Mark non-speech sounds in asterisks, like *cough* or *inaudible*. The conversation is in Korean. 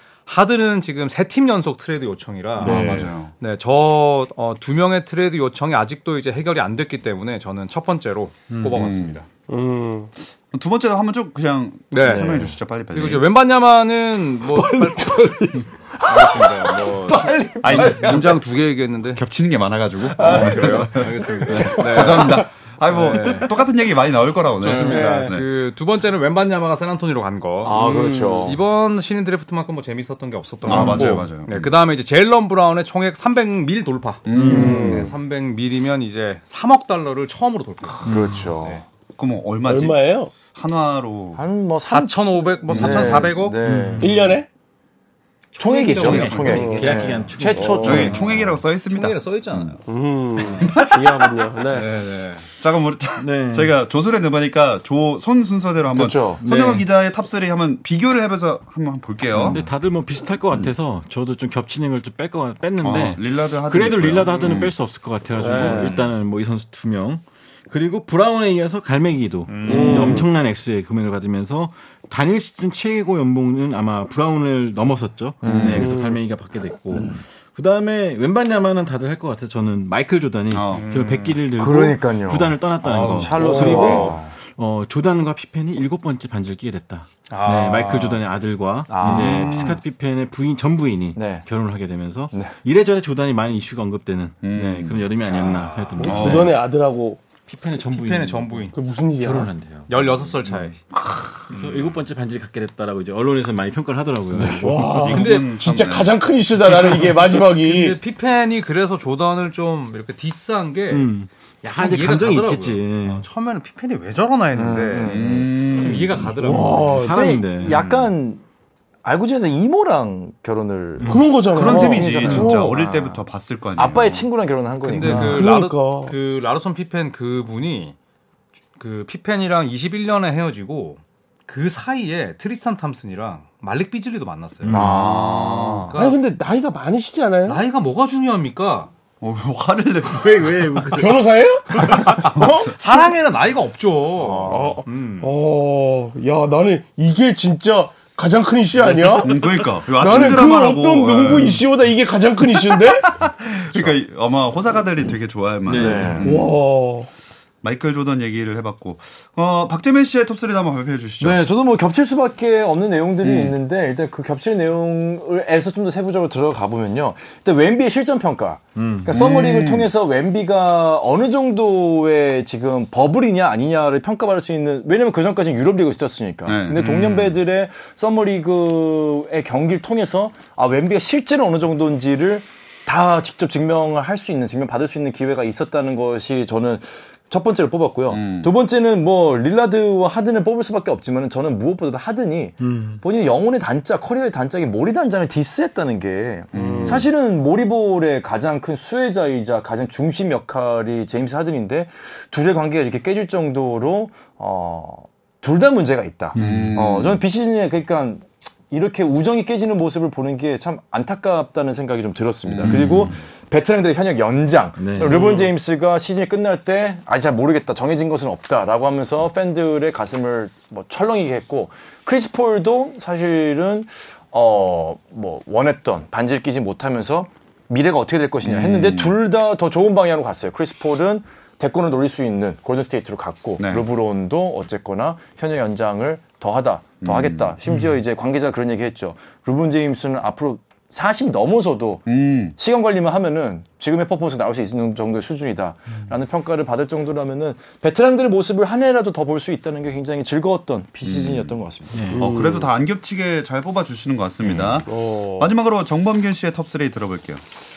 하든은 지금 세 팀 연속 트레이드 요청이라 아, 맞아요. 네, 저, 어, 두 명의 트레이드 요청이 아직도 이제 해결이 안 됐기 때문에 저는 첫 번째로 꼽아봤습니다. 음. 네. 두 번째로 한번 쭉 그냥 네. 설명해 주시죠, 빨리 빨리. 그리고 이제 웬반야마는 뭐. 빨리, *laughs* 알겠습니다. 뭐 아니, 문장 두 개 얘기했는데. 겹치는 게 많아가지고. 알겠습니다. 네. 죄송합니다. 아니 뭐 똑같은 얘기 많이 나올 거라 오늘. 좋습니다. 네. 그 두 번째는 웬반야마가 샌안토니로 간 거. 아, 그렇죠. 이번 신인 드래프트만큼 뭐 재밌었던 게 없었던 것 아, 같고. 맞아요, 맞아요. 네, 그 다음에 이제 제일런 브라운의 총액 300밀 돌파. 네, 300밀이면 이제 3억 달러를 처음으로 돌파. 그렇죠. 그럼 뭐 얼마지? 얼마예요? 한화로 한 뭐 3, 4,500, 뭐 4,400억? 음. 네. 1년에? 총액이죠. 총액. 총액. 음. 계약 기간 축. 네. 최초 저기 총액. 총액이라고 써 있습니다. 총액이라 써 있잖아요. 어, 음. 중요하군요. 네. 자 그럼 우리 네. *laughs* 저희가 조선에 넘어가니까 조 손 순서대로 한번 그렇죠. 손영원 기자의 탑3 한번 비교를 해봐서 한번 볼게요. 네. 근데 다들 뭐 비슷할 것 같아서 저도 좀 겹치는 걸 좀 뺄 것 뺐는데 네. 어, 릴라드 하든 그래도 있고요. 네. 릴라드 하드는 뺄 수 없을 것 같아가지고 일단은 뭐 이 선수 두 명. 그리고 브라운에 이어서 갈매기도 음. 이제 엄청난 액수의 금액을 받으면서 단일 시즌 최고 연봉은 아마 브라운을 넘었었죠. 음. 네, 그래서 갈매기가 받게 됐고 그 다음에 웬반야마는 다들 할 것 같아요. 저는 마이클 조단이 어. 결국 백기를 들고 그러니까요. 구단을 떠났다는 거. 샬롯 그리고 와. 어, 조단과 피펜이 일곱 번째 반지를 끼게 됐다. 네, 마이클 조단의 아들과 이제 피스카트 피펜의 부인 전 부인이 네. 결혼을 하게 되면서 이래저래 조단이 많은 이슈가 언급되는 네, 그런 여름이 아니었나 생각됩니다. 네. 조던의 아들하고 피펜의 전 부인 피펜의 전부인. 그 무슨 일이야? 결혼한대요. 16살 차이. 그래서 일곱 번째 반지를 갖게 됐다라고 이제 언론에서 많이 평가를 하더라고요. 음, 근데 진짜 네. 가장 큰 이슈다 나는 이게 마지막이. *laughs* 이제 피펜이 그래서 조던을 좀 이렇게 디스한 게 음. 다 약간 이제 이해가 감정이 가더라고요. 있겠지. 어, 처음에는 피펜이 왜 저러나 했는데 음. 좀 이해가 가더라고요. 어, 사람인데. 네. 약간 알고 지내는 이모랑 음. 결혼을 그런 거잖아. 그런 셈이지 어, 진짜 어릴 때부터 봤을 거 아니에요. 아빠의 친구랑 결혼한 거니까. 근데 그, 라르, 그러니까. 그 라르손 피펜 그분이 그 피펜이랑 21년에 헤어지고 그 사이에 트리스탄 탐슨이랑 말릭 비즐리도 만났어요. 음. 아. 아니 근데 나이가 많으시지 않아요? 나이가 뭐가 중요합니까? 어, 화를 내. 왜왜 변호사예요? 사랑에는 나이가 없죠. 음. 어, 야, 나는 이게 진짜 가장 큰 이슈 아니야? 음, 그러니까 이거 아침 나는 그 드라마라고. 어떤 농구 예. 이슈보다 이게 가장 큰 이슈인데? 그러니까 이- 아마 호사가들이 되게 좋아할 만한. 네. 음, 와. 마이클 조던 얘기를 해봤고, 어 박재민 씨의 톱3를 한번 발표해 주시죠. 네, 저도 뭐 겹칠 수밖에 없는 내용들이 예. 있는데 일단 그 겹칠 내용에서 좀 더 세부적으로 들어가 보면요. 일단 웬비의 실전 평가. 음. 그러니까 서머리를 통해서 웬비가 어느 정도의 지금 버블이냐 아니냐를 평가받을 수 있는 왜냐면 그 전까지 유럽 리그 있었으니까. 네. 근데 동년배들의 서머리그의 경기를 통해서 아 웬비가 실제로 어느 정도인지를 다 직접 증명을 할 수 있는 증명 받을 수 있는 기회가 있었다는 것이 저는 첫 번째로 뽑았고요. 두 번째는 뭐 릴라드와 하든을 뽑을 수밖에 없지만 저는 무엇보다도 하든이 본인의 영혼의 단짝, 커리어의 단짝인 모리 단장을 디스했다는 게 사실은 모리볼의 가장 큰 수혜자이자 가장 중심 역할이 제임스 하든인데 둘의 관계가 이렇게 깨질 정도로 어, 둘 다 문제가 있다. 어, 저는 비시즌에 그러니까 이렇게 우정이 깨지는 모습을 보는 게 참 안타깝다는 생각이 좀 들었습니다. 그리고 베테랑들의 현역 연장. 네. 음. 르본 제임스가 시즌이 끝날 때 아직 잘 모르겠다. 정해진 것은 없다라고 하면서 팬들의 가슴을 뭐 철렁이게 했고 크리스 폴도 사실은 어 뭐 원했던 반지를 끼지 못하면서 미래가 어떻게 될 음. 것이냐 했는데 둘 다 더 좋은 방향으로 갔어요. 크리스 폴은 대권을 노릴 수 있는 골든 스테이트로 갔고 네. 르브론도 어쨌거나 현역 연장을 더하다, 음. 더하겠다. 심지어 이제 관계자 그런 얘기했죠. 르본 제임스는 앞으로 40 넘어서도 음. 시간 관리만 하면은 지금의 퍼포먼스 나올 수 있는 정도의 수준이다라는 평가를 받을 정도라면은 베테랑들의 모습을 한 해라도 더 볼 수 있다는 게 굉장히 즐거웠던 비시즌이었던 것 같습니다. 음. 어, 그래도 다 안 겹치게 잘 뽑아주시는 것 음. 같습니다. 어. 마지막으로 정범균 씨의 톱3 들어볼게요.